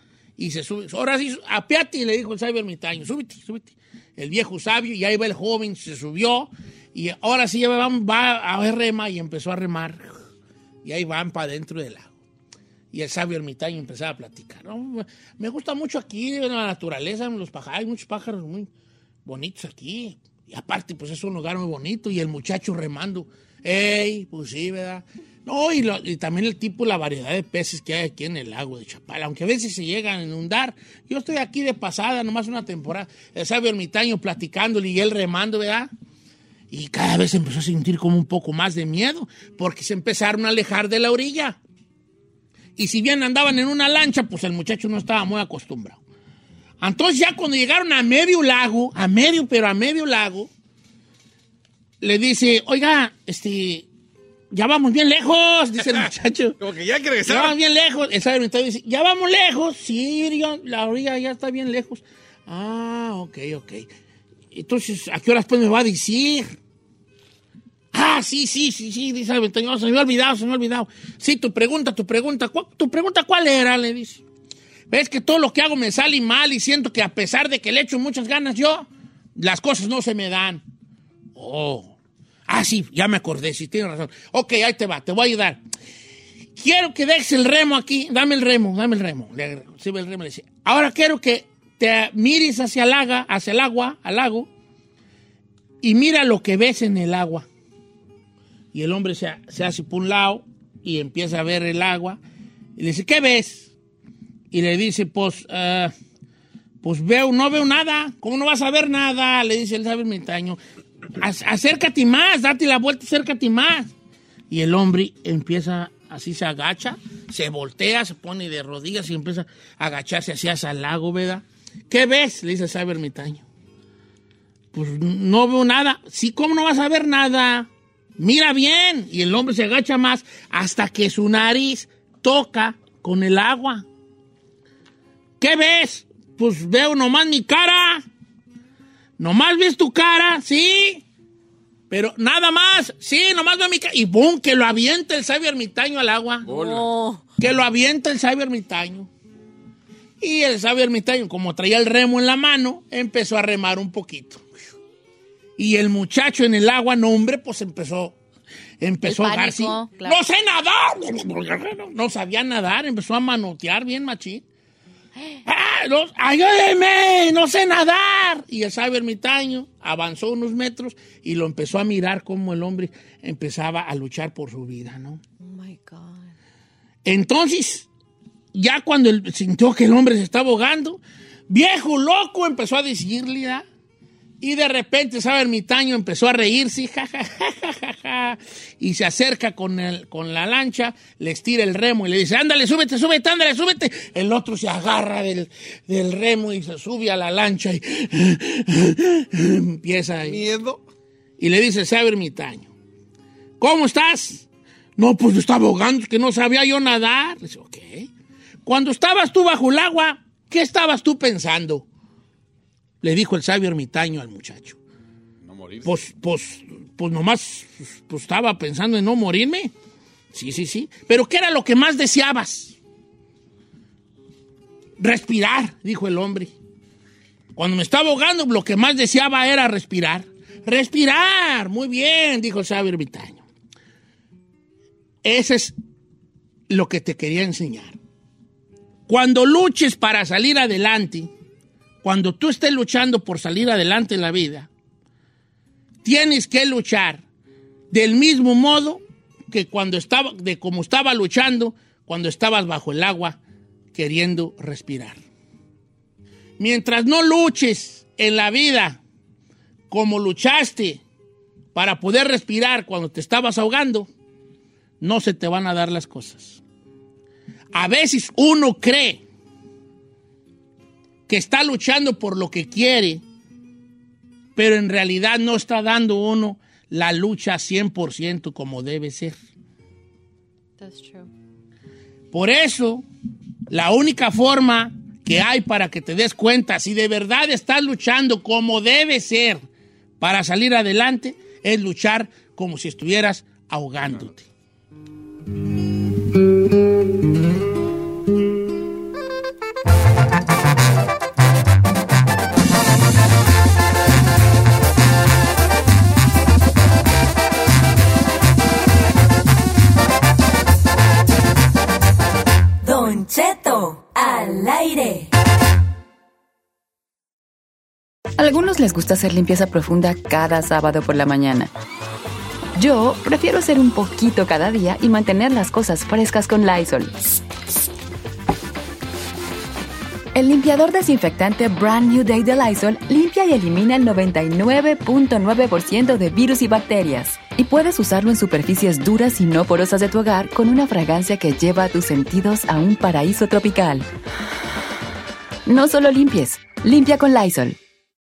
y se sube. Ahora sí, apiate, le dijo el sabio ermitaño, súbete, súbete. El viejo sabio, y ahí va el joven, se subió y ahora sí ya va, va a ver rema y empezó a remar. Y ahí van para dentro del lago. Y el sabio ermitaño empezaba a platicar. "No, me gusta mucho aquí, la naturaleza, los pájaros, hay muchos pájaros muy bonitos aquí. Y aparte, pues es un lugar muy bonito. Y el muchacho remando. ¡Ey! Pues sí, ¿verdad? No, y, lo- y también el tipo, la variedad de peces que hay aquí en el lago de Chapala, aunque a veces se llegan a inundar. Yo estoy aquí de pasada, nomás una temporada. El sabio ermitaño platicándole y él remando, ¿verdad? Y cada vez empezó a sentir como un poco más de miedo, porque se empezaron a alejar de la orilla. Y si bien andaban en una lancha, pues el muchacho no estaba muy acostumbrado. Entonces ya cuando llegaron a medio lago, a medio, pero a medio lago, le dice, oiga, este, ya vamos bien lejos, dice el muchacho. Como que ya hay que regresar. Ya vamos bien lejos. El sabio ermitaño dice, ya vamos lejos. Sí, diga, la orilla ya está bien lejos. Ah, ok, ok. Entonces, ¿a qué horas pues me va a decir? Ah, sí, sí, sí, sí, dice el ermitaño. "No, se me ha olvidado, se me ha olvidado. Sí, tu pregunta, tu pregunta. ¿Cuál- ¿Tu pregunta cuál era? Le dice. Ves que todo lo que hago me sale mal y siento que a pesar de que le echo muchas ganas yo, las cosas no se me dan. Oh. Ah, sí, ya me acordé, sí, tienes razón. Ok, ahí te va, te voy a ayudar. Quiero que dejes el remo aquí. Dame el remo, dame el remo. Le recibe el remo y le dice, ahora quiero que te mires hacia el, aga- hacia el agua, al lago, y mira lo que ves en el agua. Y el hombre se, se hace por un lado y empieza a ver el agua. Y le dice, ¿qué ves? Y le dice, pues, ah, pues veo, no veo nada. ¿Cómo no vas a ver nada? Le dice el sabio ermitaño. "Ac- Acércate más, date la vuelta, acércate más. Y el hombre empieza, así se agacha, se voltea, se pone de rodillas y empieza a agacharse hacia el lago, ¿verdad? ¿Qué ves? Le dice el sabio ermitaño. Pues no veo nada. Sí, ¿cómo no vas a ver nada? Mira bien. Y el hombre se agacha más hasta que su nariz toca con el agua. ¿Qué ves? Pues veo nomás mi cara. Nomás ves tu cara, sí. Pero nada más, sí, nomás veo mi cara. Y boom, que lo avienta el sabio ermitaño al agua. No. Que lo avienta el sabio ermitaño. Y el sabio ermitaño, como traía el remo en la mano, empezó a remar un poquito. Y el muchacho en el agua, no hombre, pues empezó, empezó El a ahogarse. pánico, claro. ¡No sé nadar! No sabía nadar, empezó a manotear bien machín. ¡Ah! No, ¡Ayúdeme! ¡No sé nadar! Y el sabio ermitaño avanzó unos metros y lo empezó a mirar como el hombre empezaba a luchar por su vida, ¿no? Oh Entonces, ya cuando él sintió que el hombre se estaba ahogando, viejo loco empezó a decirle, ¿verdad? y de repente, sabe, ermitaño empezó a reírse, ja, ja, ja, ja, ja, ja, y se acerca con, el, con la lancha, le estira el remo y le dice, ándale, súbete, súbete, ándale, súbete. El otro se agarra del, del remo y se sube a la lancha y empieza ahí. Miedo. Y le dice, sabe, ermitaño, ¿cómo estás? No, pues me estaba ahogando, que no sabía yo nadar. Le dice, ok. Cuando estabas tú bajo el agua, ¿qué estabas tú pensando? Le dijo el sabio ermitaño al muchacho. No morir. Pues, pues, pues nomás pues estaba pensando en no morirme. Sí, sí, sí. Pero ¿qué era lo que más deseabas? Respirar, dijo el hombre. Cuando me estaba ahogando, lo que más deseaba era respirar. Respirar, muy bien, dijo el sabio ermitaño. Ese es lo que te quería enseñar. Cuando luches para salir adelante, cuando tú estés luchando por salir adelante en la vida, tienes que luchar del mismo modo que cuando estaba, de como estaba luchando cuando estabas bajo el agua queriendo respirar. Mientras no luches en la vida como luchaste para poder respirar cuando te estabas ahogando, no se te van a dar las cosas. A veces uno cree que está luchando por lo que quiere, pero en realidad no está dando uno la lucha 100% como debe ser. That's true. Por eso, la única forma que hay para que te des cuenta si de verdad estás luchando como debe ser para salir adelante es luchar como si estuvieras ahogándote. Don Cheto, al aire. Algunos les gusta hacer limpieza profunda cada sábado por la mañana. Yo prefiero hacer un poquito cada día y mantener las cosas frescas con Lysol. El limpiador desinfectante Brand New Day de Lysol limpia y elimina el 99.9% de virus y bacterias. Y puedes usarlo en superficies duras y no porosas de tu hogar con una fragancia que lleva a tus sentidos a un paraíso tropical. No solo limpies, limpia con Lysol.